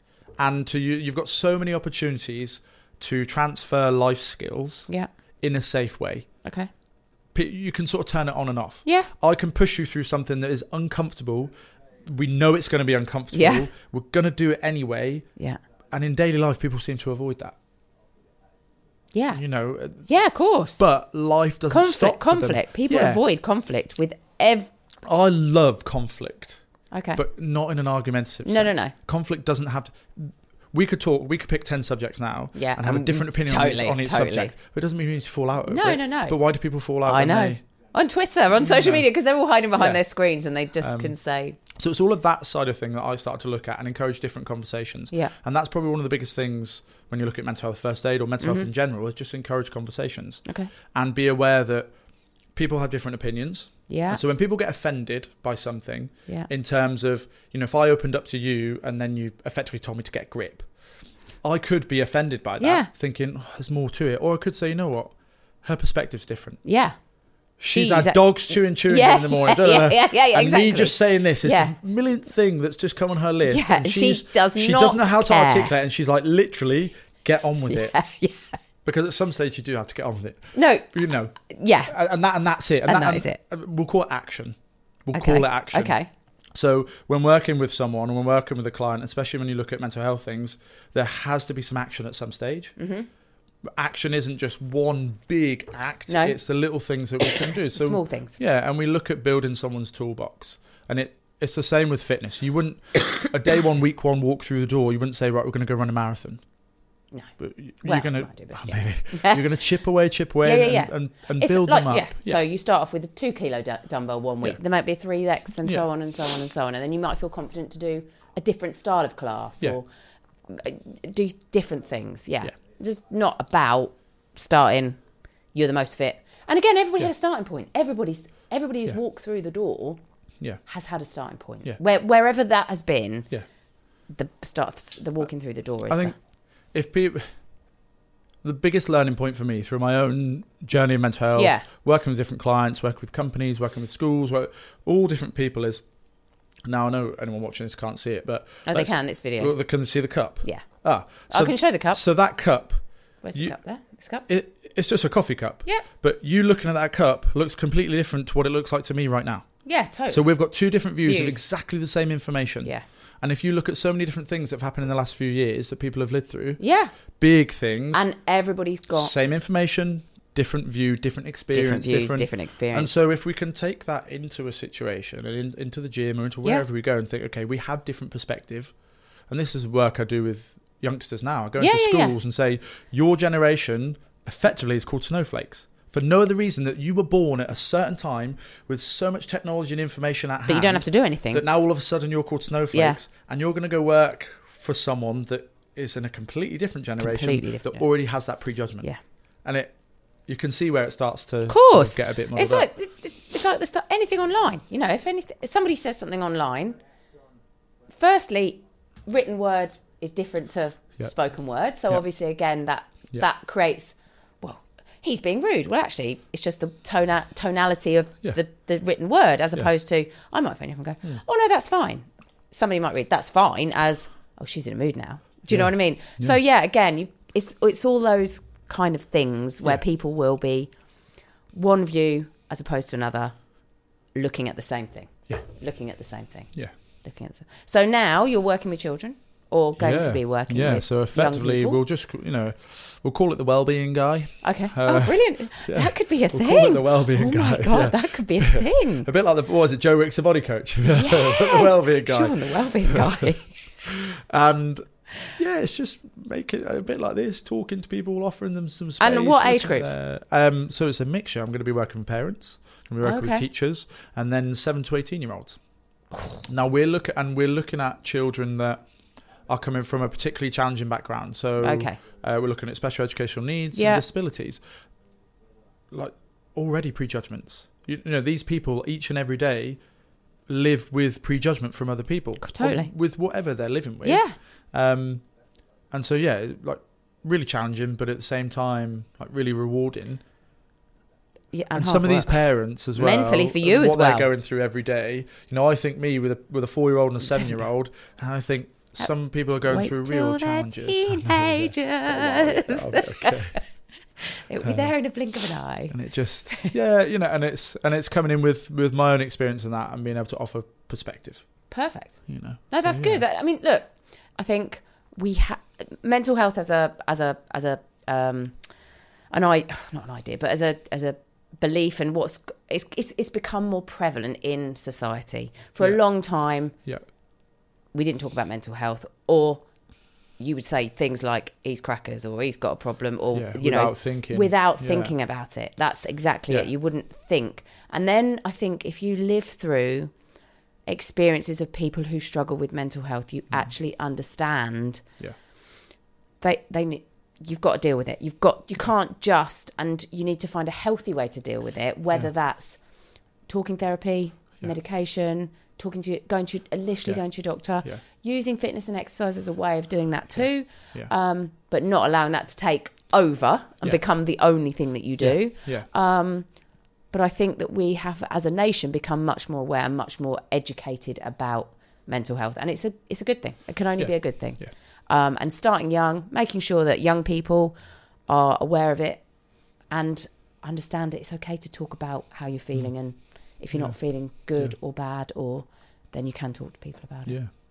and to you, you've got so many opportunities to transfer life skills Yeah. in a safe way. Okay. P- You can sort of turn it on and off. Yeah. I can push you through something that is uncomfortable. We know it's going to be uncomfortable. Yeah. We're going to do it anyway. Yeah. And in daily life, people seem to avoid that, Yeah. you know. Yeah. Of course. But life doesn't conflict. stop. for them. Conflict. People Yeah. avoid conflict with ev. I love conflict, Okay. but not in an argumentative No, sense. no, no. Conflict doesn't have to. We could talk, we could pick 10 subjects now Yeah, and have a and different opinion on each, totally, on each totally. subject. But it doesn't mean we need to fall out. over No, it. no, no. But why do people fall out? I when know. they- on Twitter, on social Yeah. media, because they're all hiding behind Yeah. their screens and they just Um, can say, So it's all of that side of thing that I start to look at and encourage different conversations. yeah, And that's probably one of the biggest things when you look at mental health first aid or mental Mhm. health in general is just encourage conversations okay, and be aware that people have different opinions. yeah, And so when people get offended by something yeah, in terms of, you know, if I opened up to you and then you effectively told me to get grip, I could be offended by that, Yeah. thinking "Oh, there's more to it. Or I could say, you know what? Her perspective's different. yeah, She's She's had a- dogs chewing chewing yeah, in the morning. yeah, don't yeah, they? yeah, yeah, yeah, and exactly. me just saying this is Yeah. the millionth thing that's just come on her list. Yeah, and she she's- does She not doesn't know how care. to articulate, and she's like, literally, get on with it. yeah, yeah. Because at some stage you do have to get on with it. No, You know, yeah, and and that and that's it. And that is it. We'll call it action. We'll okay. call it action. Okay, So when working with someone, when working with a client, especially when you look at mental health things, there has to be some action at some stage. Mm-hmm. Action isn't just one big act. No. It's the little things that we can do. So small things. yeah, and we look at building someone's toolbox, and it it's the same with fitness. You wouldn't a day one, week one walk through the door. You wouldn't say, right, we're going to go run a marathon. No. But y- Well, you're going to might do, but oh, yeah. maybe you're going to chip away, chip away, Yeah, yeah, and- yeah. and and, It's build like, them up. yeah. So you start off with a two kilo d- dumbbell one week. Yeah. There might be a three X, and so Yeah. on and so on and so on, and then you might feel confident to do a different style of class Yeah. or uh, do different things. Yeah. Yeah. just not about starting. You're the most fit, and again, everybody had Yeah. a starting point. Everybody's everybody who's Yeah. walked through the door yeah. has had a starting point. Yeah. Where, wherever that has been, Yeah. the start, the walking through the door is. I think if people, the biggest learning point for me through my own journey in mental health, Yeah. working with different clients, working with companies, working with schools, work, all different people is. Now I know anyone watching this can't see it, but the, oh, they let's- can. It's video. Well, they can see the cup. yeah, Ah, I so, can show the cup. so that cup, Where's you- the cup? There, this cup. it, it's just a coffee cup. Yep. But you looking at that cup looks completely different to what it looks like to me right now. Yeah, totally. So we've got two different views, of Oh. Views. exactly the same information. yeah, And if you look at so many different things that have happened in the last few years that people have lived through, yeah, big things, and everybody's got same information, different view, different experience, different views, different, and experience. so, if we can take that into a situation and in, into the gym or into Yeah. wherever we go and think, okay, we have different perspective, and this is work I do with youngsters now. I go Yeah, into yeah, yeah. schools and say, your generation effectively is called snowflakes for no other reason that you were born at a certain time with so much technology and information at hand that you don't have to do anything. that now all of a sudden you're called snowflakes and you're going to go work for someone that is in a completely different generation Completely different, that yeah. already has that prejudgment. Yeah. And it you can see where it starts to Of course. sort of get a bit more. It's of that. like it's like the stuff anything online. You know, if anything, if somebody says something online, firstly, written word is different to Yeah. spoken word. So Yeah. obviously, again, that Yeah. that creates. Well, he's being rude. Well, actually, it's just the tona- tonality of Yeah. the, the written word, as Yeah. Hmm. opposed to I might phone you up and go, "Oh no, that's fine." Somebody might read, "That's fine," as "Oh, she's in a mood now." Do you know Yeah. what I mean? So yeah, again, you, it's it's all those kind of things where Yeah. people will be one view as opposed to another, looking at the same thing. Yeah. Looking at the same thing. Yeah. Looking at the, so now you're working with children or going to Yeah. be working yeah, with so effectively people. we'll just you know we'll call it the well-being guy. okay oh uh, brilliant yeah. that could be a We'll thing call it the oh well-being my guy. god yeah. that could be a thing A bit like the what was it Joe Ricks, the body coach, the Yes! well-being guy, Sean the well-being guy and yeah, it's just make it a bit like this, talking to people, offering them some space. And what age looking at groups? their- um, so it's a mixture. I'm going to be working with parents, I'm going to be working Okay. with teachers, and then seven to eighteen year olds. now we're look and we're looking at children that are coming from a particularly challenging background. So okay uh, we're looking at special educational needs Yeah. and disabilities. Like already prejudgments. You, you know, these people each and every day live with prejudgment from other people. C- totally. Or With whatever they're living with. yeah Um, and so yeah, like really challenging, but at the same time, like really rewarding. yeah And, and, some of hard these work. parents as well, Mentally for and you as what they're well. going through every day. You know, I think me with a with a four year old and a seven year old, and I think some people are going Uh, Wait through till real they're challenges. teenagers Oh, wow. okay. it'll be Um, there in a blink of an eye and it just yeah you know and it's and it's coming in with with my own experience and that and being able to offer perspective perfect you know No, that's good. I mean, look, I think we ha- mental health as a as a as a um an I not an idea, but as a as a belief and what's it's it's, it's become more prevalent in society. For a Yeah. long time, Yeah. we didn't talk about mental health or you would say things like he's crackers or he's got a problem or yeah, you without know thinking without Yeah. thinking about it. That's exactly it. Yeah. You wouldn't think. And then I think if you live through experiences of people who struggle with mental health, you actually understand. Mm. Yeah. They they ne- you've got to deal with it. You've got you can't just and you need to find a healthy way to deal with it, whether Yeah. that's talking therapy, Yeah. medication, talking to going to initially Yeah. going to your doctor, Yeah. using fitness and exercise as a way of doing that too yeah um, but not allowing that to take over and Yeah. become the only thing that you do. yeah Um, but I think that we have, as a nation, become much more aware and much more educated about mental health, and it's a it's a good thing. It can only Yeah. be a good thing. Yeah. Um, and starting young, making sure that young people are aware of it and understand it's okay to talk about how you're feeling, and if you're Mm. Yeah. not feeling good or bad, or then you can talk to people about it. yeah